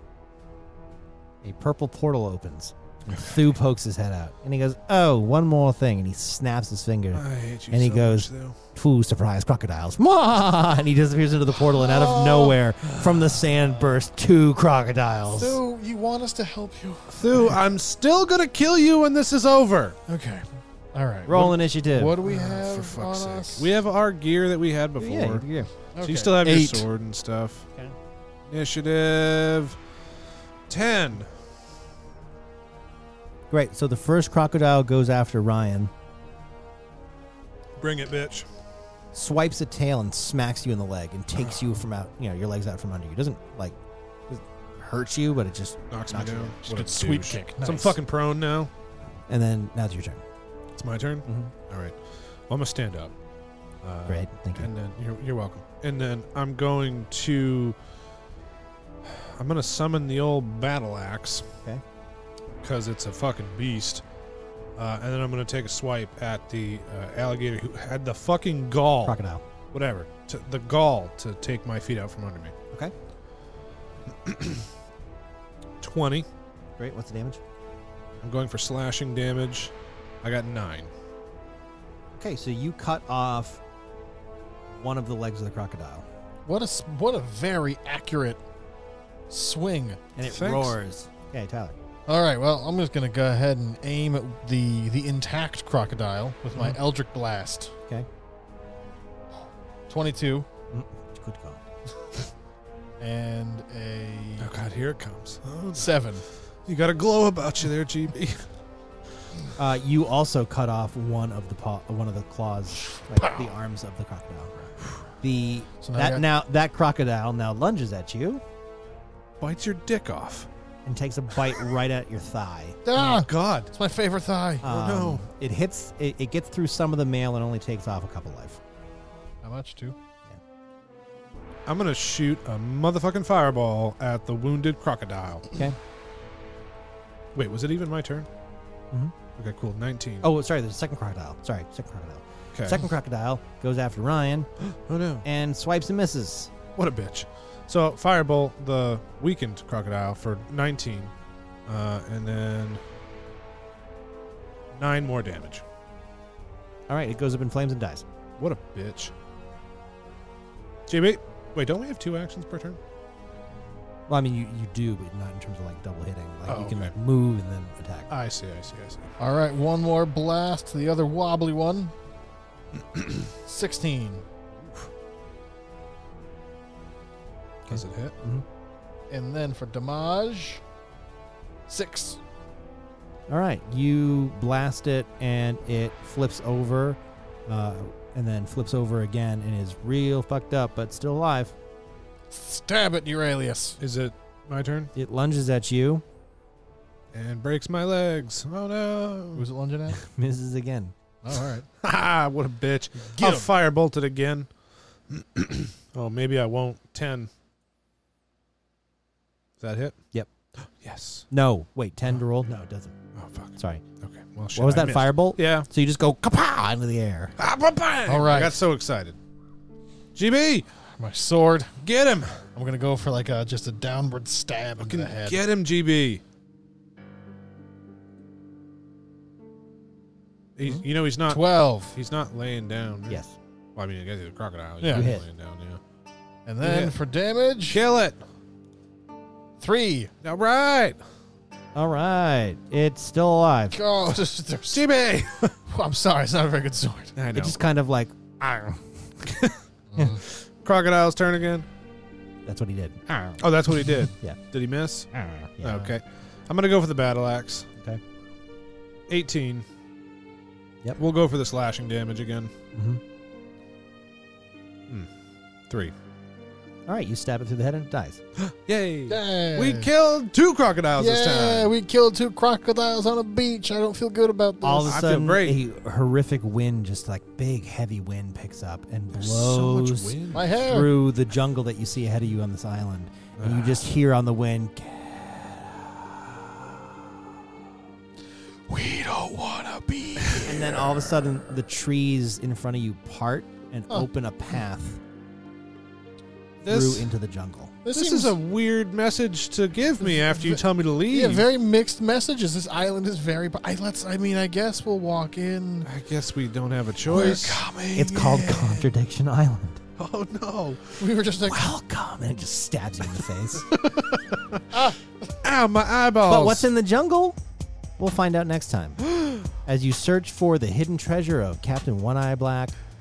a purple portal opens. And Thu pokes his head out, and he goes, "Oh, one more thing!" And he snaps his finger. I hate you And he so goes- much, though. Foo, surprise, crocodiles. Mwah! And he disappears into the portal, and out of nowhere, from the sand burst two crocodiles. So you want us to help you? Thu, I'm still gonna kill you when this is over. Okay. All right. Roll initiative. What, what do we Oh, have for fuck's on sake. us? We have our gear that we had before. Yeah, yeah. Okay. So you still have Eight. your sword and stuff. Okay. Initiative 10. Great. So the first crocodile goes after Ryan, Bring it, bitch. swipes a tail, and smacks you in the leg, and takes you from out, you know, your legs out from under you. Doesn't like doesn't hurt you, but it just. Knocks Knocks me me down. Just What a a sweep douche. kick. So I'm Nice. fucking prone now. And then now it's your turn. It's my turn. Mm-hmm. All right. Well, I'm gonna stand up. Uh, Great. Thank you. And then you're, you're welcome. And then I'm going to. I'm gonna summon the old battle axe. Okay. Because it's a fucking beast. Uh, and then I'm gonna take a swipe at the uh, alligator who had the fucking gall, Crocodile. whatever, to, the gall to take my feet out from under me. Okay. Twenty. Great. What's the damage? I'm going for slashing damage. I got nine. Okay. So you cut off one of the legs of the crocodile, What a s- what a very accurate swing. and it Thanks. roars. Okay, Tyler. All right. Well, I'm just gonna go ahead and aim at the the intact crocodile with my Mm-hmm. Eldritch Blast. Okay. Twenty-two Mm, Good call. and Oh a god, here it comes. Oh, seven. You got a glow about you there, GB. Uh, you also cut off one of the paw, uh, one of the claws, like the arms of the crocodile. The So now I that got- now that crocodile now lunges at you Bites your dick off. and takes a bite right at your thigh. Ah, Oh God. Ah. it's my favorite thigh. Um, no. It hits. It, it gets through some of the mail and only takes off a couple life. How much? Two. I'm gonna shoot a motherfucking fireball at the wounded crocodile. Okay. Wait, was it even my turn? Mhm. Okay, cool. 19. Oh, sorry. There's a second crocodile. Sorry, second crocodile. okay. Second crocodile goes after Ryan Oh no. and swipes and misses. What a bitch. So fireball the weakened crocodile for 19, uh, and then nine more damage. All right, it goes up in flames and dies. What a bitch. GB. Wait, don't we have two actions per turn? Well, I mean, you, you do, but not in terms of like double hitting. Like Oh, you can okay. move and then attack. I see. I see. I see. All right. One more blast. The other wobbly one. Sixteen Does it hit? and then for damage, six. All right, you blast it and it flips over, uh, and then flips over again and is real fucked up, but still alive. Stab it, Euralius. Is it my turn? It lunges at you, And breaks my legs. Oh no. Who's it lunging at? misses again. Oh, all right. Oh, Ah, what a bitch. Get I'll him. firebolt it again. oh, maybe I won't. 10. Is that hit? Yep. yes. No, wait, ten to roll. No, it doesn't. Oh, fuck. Sorry. Okay. Well, shit, what was I that missed. firebolt? Yeah. So you just go kapow into the air. Ah, ba- bang! All right. I got so excited. GB, My sword. get him. I'm gonna go for like a just a downward stab into Fucking the head. get him, GB. He's, you know he's not. Twelve, He's not laying down. Yes. Well, I mean, I guess he's a crocodile. He's Yeah. not You hit. laying down. Yeah. and then Yeah. for damage, Kill it. three. All right, All right. It's still alive. God, Oh, there's- GB. I'm sorry, it's not a very good sword. I know. It just kind of like, Crocodile's turn again. that's what he did. Oh, that's what he did. Yeah. Did he miss? Oh, Yeah. Okay. I'm gonna go for the battle axe. Okay. 18. Yep. We'll go for the slashing damage again. hmm Three. All right. You stab it through the head and it dies. Yay! Dang. We killed two crocodiles this Yeah, time. we killed two crocodiles on a beach. I don't feel good about this. All of a I feel sudden, great. a horrific wind, just like big, heavy wind, picks up and blows My hair. through the jungle that you see ahead of you on this island, and you just hear on the wind. We don't want to be. And then all of a sudden, the trees in front of you part and Huh. open a path This, through into the jungle. This, this seems, is a weird message to give me after you ve- tell me to leave. yeah, very mixed messages. This island is very. I let's. I mean, I guess we'll walk in. I guess we don't have a We're choice. coming. It's called in. Contradiction Island. Oh no! We were just like, Welcome, and it just stabs you in the face. Ow, my eyeballs! But what's in the jungle? We'll find out next time as you search for the hidden treasure of Captain One Eye Black